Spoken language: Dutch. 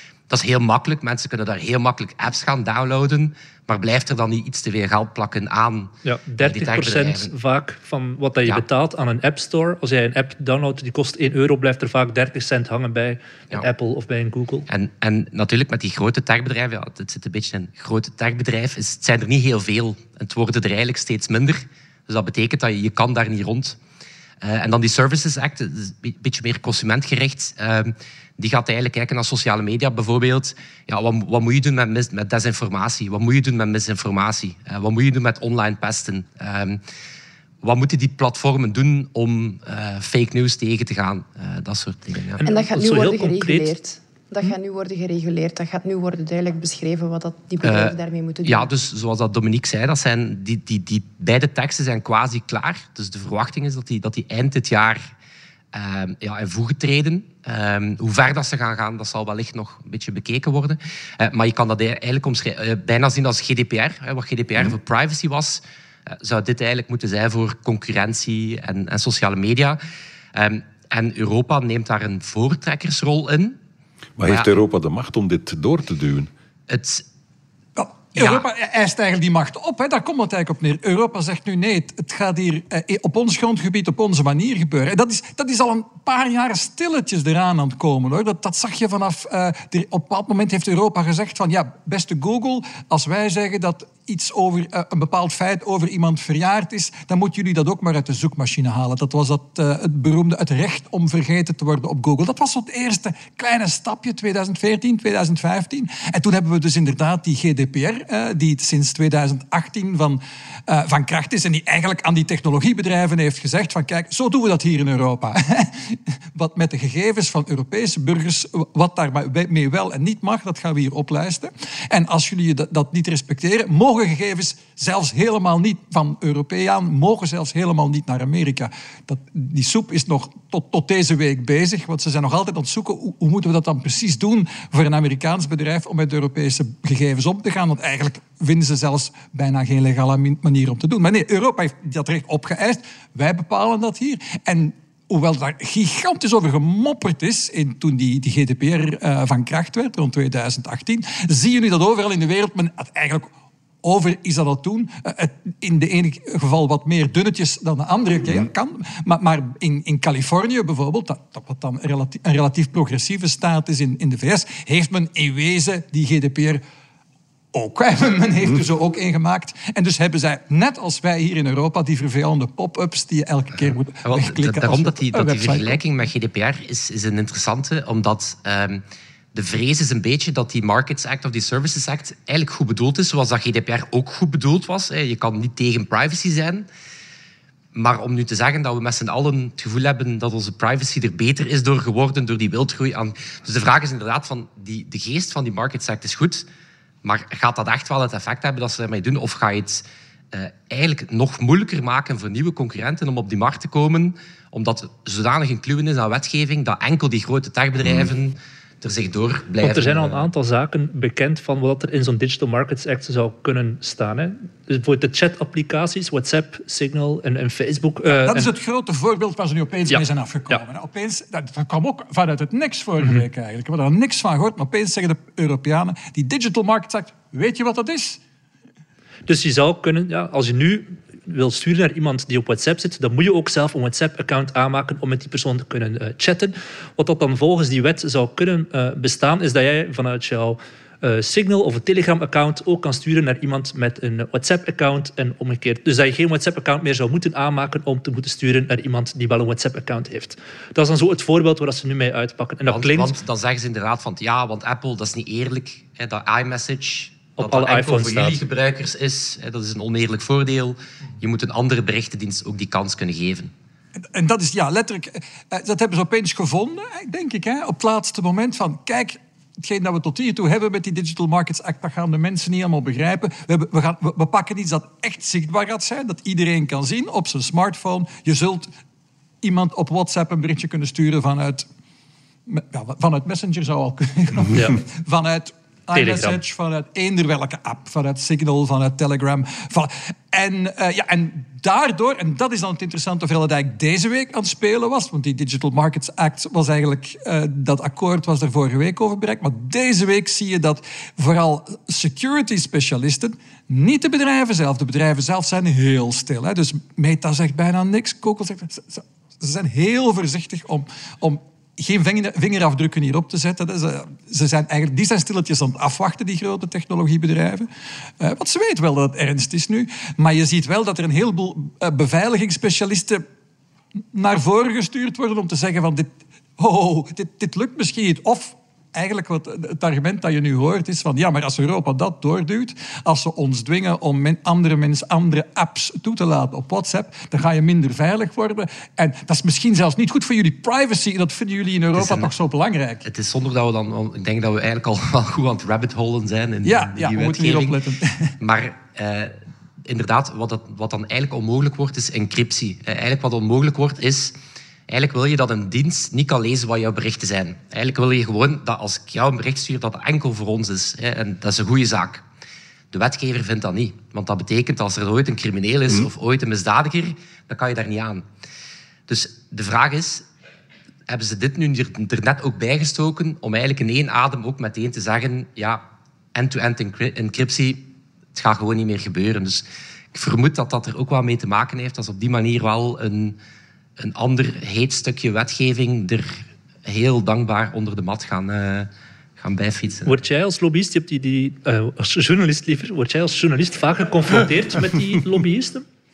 dat is heel makkelijk. Mensen kunnen daar heel makkelijk apps gaan downloaden. Maar blijft er dan niet iets te veel geld plakken aan? Ja, 30% vaak van wat dat je betaalt aan een app store. Als jij een app downloadt die kost 1 euro, blijft er vaak 30 cent hangen bij een Apple of bij een Google. En, en natuurlijk met die grote techbedrijven, ja, het zit een beetje een grote techbedrijf, is, het zijn er niet heel veel. Het worden er eigenlijk steeds minder. Dus dat betekent dat je, je kan daar niet rond. Uh, en dan die Services Act, een beetje meer consumentgericht. Uh, die gaat eigenlijk kijken naar sociale media bijvoorbeeld. Ja, wat, wat moet je doen met, mis, met desinformatie? Wat moet je doen met misinformatie? Uh, wat moet je doen met online pesten? Um, wat moeten die platformen doen om uh, fake news tegen te gaan? Uh, dat soort dingen. Ja. En dat gaat nu worden gereguleerd. Dat gaat nu worden gereguleerd. Dat gaat nu worden duidelijk beschreven wat dat die bedrijven uh, daarmee moeten doen. Ja, dus zoals dat Dominique zei, dat zijn die, die, die beide teksten zijn quasi klaar. Dus de verwachting is dat die, dat die eind dit jaar uh, ja, treden. Uh, hoe ver dat ze gaan gaan, dat zal wellicht nog een beetje bekeken worden. Uh, maar je kan dat eigenlijk uh, bijna zien als GDPR. wat GDPR mm. voor privacy was, uh, zou dit eigenlijk moeten zijn voor concurrentie en, en sociale media. Um, en Europa neemt daar een voortrekkersrol in. Maar heeft Europa de macht om dit door te duwen? Het, Europa eist eigenlijk die macht op. Hè. Daar komt het eigenlijk op neer. Europa zegt nu nee, het gaat hier eh, op ons grondgebied op onze manier gebeuren. En dat is, dat is al een paar jaren stilletjes eraan aan het komen. Hoor. Dat, dat zag je vanaf... Uh, op een bepaald moment heeft Europa gezegd van... ja, beste Google, als wij zeggen dat iets over uh, een bepaald feit over iemand verjaard is, dan moeten jullie dat ook maar uit de zoekmachine halen. Dat was dat, uh, het beroemde het recht om vergeten te worden op Google. Dat was het eerste kleine stapje, 2014, 2015. En toen hebben we dus inderdaad die GDPR, uh, die sinds 2018 van, van kracht is en die eigenlijk aan die technologiebedrijven heeft gezegd van kijk, zo doen we dat hier in Europa. wat met de gegevens van Europese burgers, wat daarmee wel en niet mag, dat gaan we hier oplijsten. En als jullie dat niet respecteren, mogen mogen gegevens zelfs helemaal niet van Europeaan, mogen zelfs helemaal niet naar Amerika. Dat, die soep is nog tot, tot deze week bezig, want ze zijn nog altijd aan het zoeken hoe, moeten we dat dan precies doen voor een Amerikaans bedrijf om met Europese gegevens om te gaan. Want eigenlijk vinden ze zelfs bijna geen legale manier om te doen. Maar nee, Europa heeft dat recht opgeëist. Wij bepalen dat hier. En hoewel daar gigantisch over gemopperd is in, toen die, die GDPR eh, van kracht werd, rond 2018, zie je nu dat overal in de wereld men het eigenlijk over is dat al toen. Uh, in de ene geval wat meer dunnetjes dan de andere keer kan. Maar, maar in, in Californië bijvoorbeeld, dat, dat wat dan relatief, een relatief progressieve staat is in, in de VS, heeft men in wezen die GDPR ook. Men heeft er zo ook een gemaakt. En dus hebben zij, net als wij hier in Europa, die vervelende pop-ups die je elke keer moet wegklikken. Daarom dat die, dat die vergelijking met GDPR is, is een interessante, omdat... Um, de vrees is een beetje dat die Markets Act of die Services Act eigenlijk goed bedoeld is, zoals dat GDPR ook goed bedoeld was. Je kan niet tegen privacy zijn. Maar om nu te zeggen dat we met z'n allen het gevoel hebben dat onze privacy er beter is door geworden, door die wildgroei aan. Dus de vraag is inderdaad van, die, de geest van die Markets Act is goed, maar gaat dat echt wel het effect hebben dat ze ermee doen? Of ga je het uh, eigenlijk nog moeilijker maken voor nieuwe concurrenten om op die markt te komen, omdat zodanig een kluwen is aan wetgeving dat enkel die grote techbedrijven... Mm er zich door blijven... Want er zijn al een aantal zaken bekend van wat er in zo'n Digital Markets Act zou kunnen staan. Hè? Dus bijvoorbeeld de chat-applicaties, WhatsApp, Signal en, en Facebook. Uh, dat is het grote voorbeeld waar ze nu opeens mee zijn afgekomen. Ja. Opeens, dat, dat, kwam ook vanuit het niks vorige mm week eigenlijk. We hebben er niks van gehoord, maar opeens zeggen de Europeanen... Die Digital Markets Act, weet je wat dat is? Dus je zou kunnen, ja, als je nu wil sturen naar iemand die op WhatsApp zit, dan moet je ook zelf een WhatsApp-account aanmaken om met die persoon te kunnen uh, chatten. Wat dat dan volgens die wet zou kunnen uh, bestaan, is dat jij vanuit jouw uh, Signal of een Telegram-account ook kan sturen naar iemand met een WhatsApp-account en omgekeerd. Dus dat je geen WhatsApp-account meer zou moeten aanmaken om te moeten sturen naar iemand die wel een WhatsApp-account heeft. Dat is dan zo het voorbeeld waar ze nu mee uitpakken. En dat want, klinkt... want dan zeggen ze inderdaad van ja, want Apple, dat is niet eerlijk. Hè, dat iMessage op alle iPhones voor jullie gebruikers is. Dat is een oneerlijk voordeel. Je moet een andere berichtendienst ook die kans kunnen geven. En dat is ja, letterlijk, eh, dat hebben ze opeens gevonden, denk ik, hè, op het laatste moment van kijk, hetgeen dat we tot hiertoe hebben met die Digital Markets Act, dat gaan de mensen niet allemaal begrijpen. We, hebben, we, gaan, we, pakken iets dat echt zichtbaar gaat zijn, dat iedereen kan zien op zijn smartphone. Je zult iemand op WhatsApp een berichtje kunnen sturen vanuit, ja, vanuit Messenger zou al kunnen. Ja. vanuit iMessage, vanuit eender welke app, vanuit Signal, vanuit Telegram. En, uh, ja, en daardoor, en dat is dan het interessante, hoeveel dat eigenlijk deze week aan het spelen was, want die Digital Markets Act was eigenlijk, uh, dat akkoord was er vorige week over bereikt, maar deze week zie je dat vooral security specialisten, niet de bedrijven zelf, de bedrijven zelf zijn heel stil. Hè? Dus Meta zegt bijna niks, Google zegt... Ze zijn heel voorzichtig om, om geen vingerafdrukken hierop te zetten. Ze, ze zijn eigenlijk, die zijn stilletjes aan het afwachten, die grote technologiebedrijven. Uh, want ze weten wel dat het ernst is nu. Maar je ziet wel dat er een heleboel uh, beveiligingsspecialisten naar voren gestuurd worden om te zeggen van dit, oh, dit, dit lukt misschien. Of eigenlijk wat het argument dat je nu hoort is van ja, maar als Europa dat doorduwt, als ze ons dwingen om andere mensen andere apps toe te laten op WhatsApp, dan ga je minder veilig worden. En dat is misschien zelfs niet goed voor jullie privacy. Dat vinden jullie in Europa toch zo belangrijk. Het is zonder dat we dan, ik denk dat we eigenlijk al wel goed aan het rabbit holen zijn in, ja, die ja, we moeten hier opletten. Maar uh, inderdaad, wat, dat, wat dan eigenlijk onmogelijk wordt, is encryptie. Uh, eigenlijk wat onmogelijk wordt, is Eigenlijk wil je dat een dienst niet kan lezen wat jouw berichten zijn. Eigenlijk wil je gewoon dat als ik jou een bericht stuur, dat het enkel voor ons is. En dat is een goede zaak. De wetgever vindt dat niet. Want dat betekent als er ooit een crimineel is mhm. of ooit een misdadiger, dan kan je daar niet aan. Dus de vraag is, hebben ze dit nu er net ook bijgestoken om eigenlijk in één adem ook meteen te zeggen, ja, end-to-end encryptie, het gaat gewoon niet meer gebeuren. Dus ik vermoed dat dat er ook wel mee te maken heeft, als op die manier wel een een ander heet stukje wetgeving er heel dankbaar onder de mat gaan, uh, gaan bijfietsen. Word jij als lobbyist, je hebt die, die uh, als journalist liever, word jij als journalist vaak geconfronteerd met die lobbyisten?